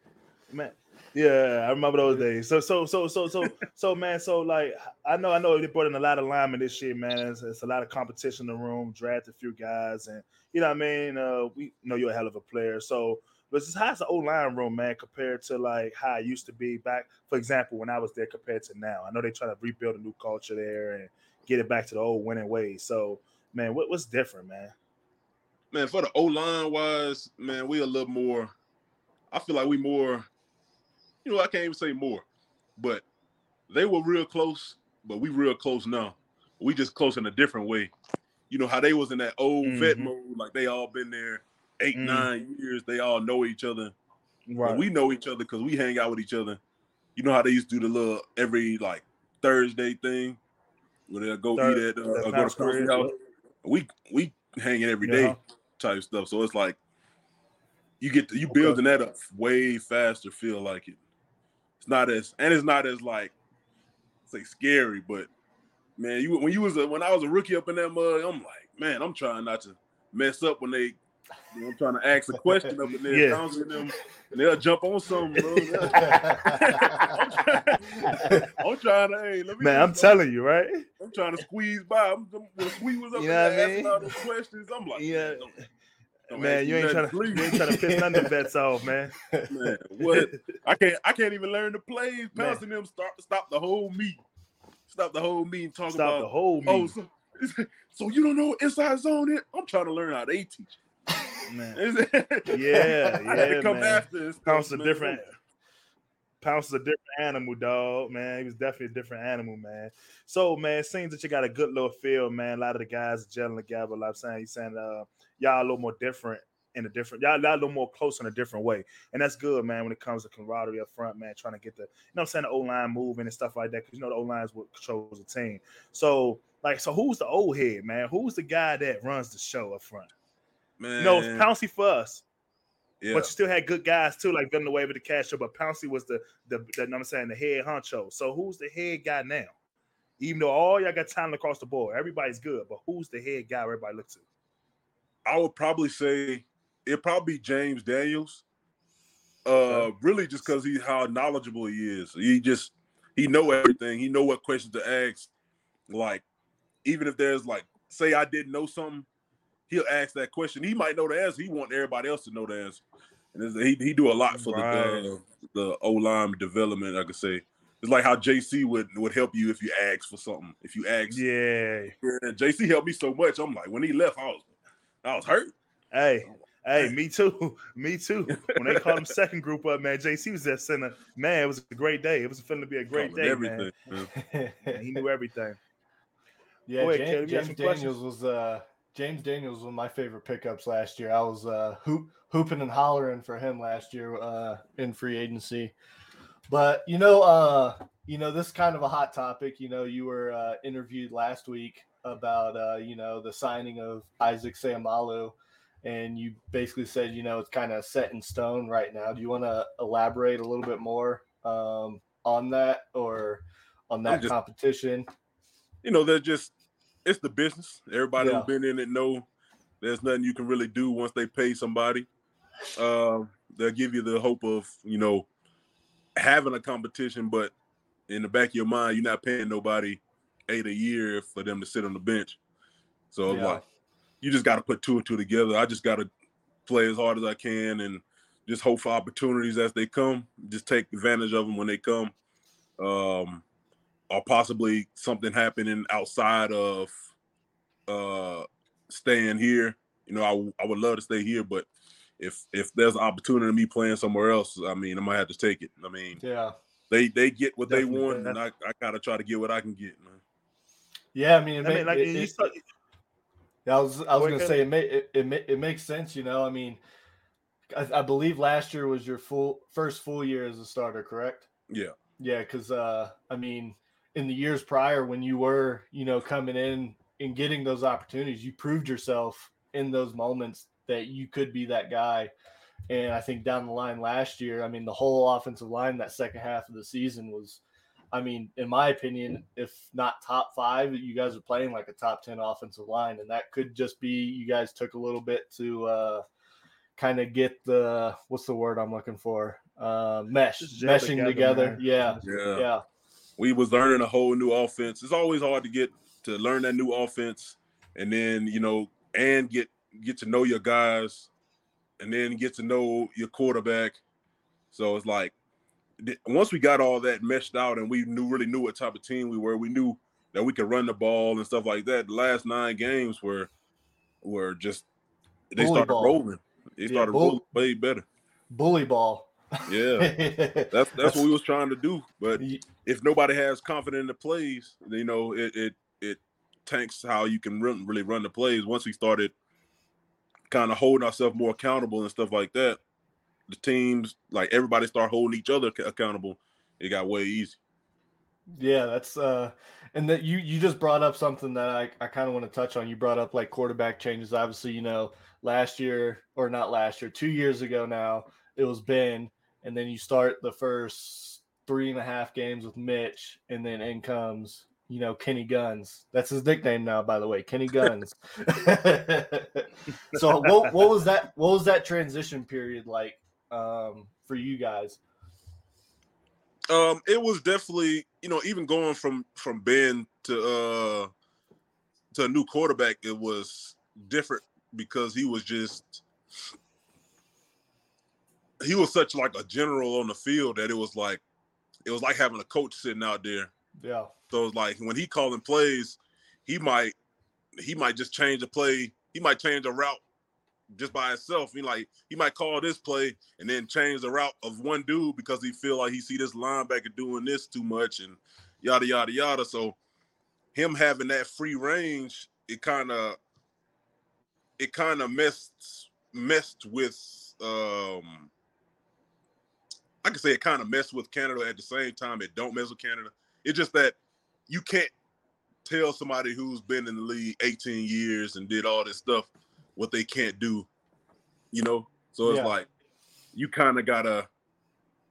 man. Yeah, I remember those days. So, so, so, so, so, so, man. So, like, I know, I know they brought in a lot of linemen this year, man. It's, it's a lot of competition in the room. Draft a few guys, and you know, what I mean, uh, we know you're a hell of a player. So, but just how's the old line room, man, compared to like how it used to be back? For example, when I was there, compared to now. I know they try to rebuild a new culture there and get it back to the old winning ways. So, man, what, what's different, man? man, for the O line wise, man, we a little more. I feel like we more. You know, I can't even say more, but they were real close. But we real close now. We just close in a different way. You know how they was in that old vet Mhm. mode, like they all been there eight, Mm. nine years. They all know each other. Right. And we know each other because we hang out with each other. You know how they used to do the little every like Thursday thing where they'll go Third- eat at uh, go to Career. House. We we hanging every day Yeah. type stuff. So it's like you get to, you Okay. building that up way faster. Feel like it. It's not as and it's not as like say scary, but man, you when you was a, when I was a rookie up in that mud, I'm like, man, I'm trying not to mess up when they. You know, I'm trying to ask a question up in there, Yeah. bouncing them, and they'll jump on something, bro. I'm, trying, I'm trying to, hey, let me. Man, I'm telling you, right? I'm trying to squeeze by. I'm, when Squeeze was up You know there what I asking all those questions, I'm like, Yeah. man, don't- don't Man, you ain't trying to you ain't trying to piss none of the bets off, man. Man, what? I can't. I can't even learn the plays. Pouncing them start stop the whole meet. Stop the whole meet and talk Stop about the whole Oh, meet. so, so you don't know what inside zone is? I'm trying to learn how they teach. Man. yeah, Yeah, I had to come man. after this. Pounce a different Pounce is a different animal, dog. Man, he was definitely a different animal, man. So, man, it seems that you got a good little feel, man. A lot of the guys are gelling together. Like I'm saying, you saying uh y'all a little more different in a different y'all, y'all a little more close in a different way. And that's good, man, when it comes to camaraderie up front, man, trying to get the you know I'm saying, the O line moving and stuff like that. Cause you know the O line is what controls the team. So, like, so who's the old head, man? Who's the guy that runs the show up front? Man, You know, it's Pouncey for us. Yeah. But you still had good guys too, like Villanueva DeCastro. But Pouncey was the the, the you know what I'm saying the head honcho. So who's the head guy now? Even though all y'all got talent across the board, everybody's good. But who's the head guy everybody looks to? I would probably say it'd probably be James Daniels. Uh, really, just because he's how knowledgeable he is. He just he know everything. He know what questions to ask. Like, even if there's like, say I didn't know something, he'll ask that question. He might know the answer. He want everybody else to know the answer. And he he do a lot for right. the uh, the O line development. I could say it's like how JC would would help you if you ask for something. If you ask, yeah. JC helped me so much. I'm like, when he left, I was I was hurt. Hey, hey, me too. me too. When they called him second group up, man, JC was that center. Man, it was a great day. It was feeling to be a great day, everything, man. man. he knew everything. Yeah, ahead, James, James Daniels was uh James Daniels was my favorite pickups last year. I was uh hoop, hooping and hollering for him last year uh in free agency. But you know, uh, you know, this kind of a hot topic. You know, you were uh, interviewed last week about uh, you know the signing of Isaac Seumalo, and you basically said you know it's kind of set in stone right now. Do you want to elaborate a little bit more um, on that or on that just, competition? You know, they're just it's the business. Everybody yeah. who's been in it know there's nothing you can really do once they pay somebody. Uh, they'll give you the hope of you know having a competition, but in the back of your mind, you're not paying nobody eight a year for them to sit on the bench. So yeah. like, you just got to put two and two together. I just got to play as hard as I can and just hope for opportunities as they come. Just take advantage of them when they come, um, or possibly something happening outside of uh, staying here. You know, I, I would love to stay here, but if if there's an opportunity of me playing somewhere else, I mean, I might have to take it. I mean, yeah, they they get what Definitely. they want, and I, I gotta try to get what I can get, man. Yeah, I mean, it I mean, like it, it, start, I was I was gonna say it, may, it it it makes sense, you know. I mean, I, I believe last year was your full first full year as a starter, correct? Yeah, yeah, because uh, I mean, in the years prior when you were, you know, coming in and getting those opportunities, you proved yourself in those moments that you could be that guy. And I think down the line last year, I mean, the whole offensive line that second half of the season was, I mean, in my opinion, if not top five, you guys are playing like a top 10 offensive line. And that could just be you guys took a little bit to uh, kind of get the, what's the word I'm looking for? Uh, mesh, meshing together. together. Yeah. Yeah. Yeah. We was learning a whole new offense. It's always hard to get to learn that new offense and then, you know, and get get to know your guys, and then get to know your quarterback. So it's like once we got all that meshed out and we knew really knew what type of team we were, we knew that we could run the ball and stuff like that. The last nine games were were just they bully started ball. rolling. They started bull, rolling way better. Bully ball. Yeah, that's that's what we was trying to do. But if nobody has confidence in the plays, you know, it it it tanks how you can run, really run the plays. Once we started kind of holding ourselves more accountable and stuff like that, the teams, like everybody start holding each other accountable, it got way easy. Yeah, that's uh and that you you just brought up something that I, I kind of want to touch on. You brought up like quarterback changes. Obviously, you know, last year or not last year, two years ago now, it was Ben, and then you start the first three and a half games with Mitch, and then in comes you know, Kenny Guns. That's his nickname now, by the way, Kenny Guns. so what what was that what was that transition period like um, for you guys? Um, it was definitely, you know, even going from from Ben to uh to a new quarterback, it was different because he was just he was such like a general on the field that it was like it was like having a coach sitting out there. Yeah. So like when he calling plays, he might he might just change a play. He might change a route just by himself. He like he might call this play and then change the route of one dude because he feel like he see this linebacker doing this too much and yada yada yada. So him having that free range, it kind of it kind of messed messed with um I can say it kind of messed with Canada at the same time. It don't mess with Canada. It's just that you can't tell somebody who's been in the league 18 years and did all this stuff what they can't do, you know? So it's yeah. like you kind of gotta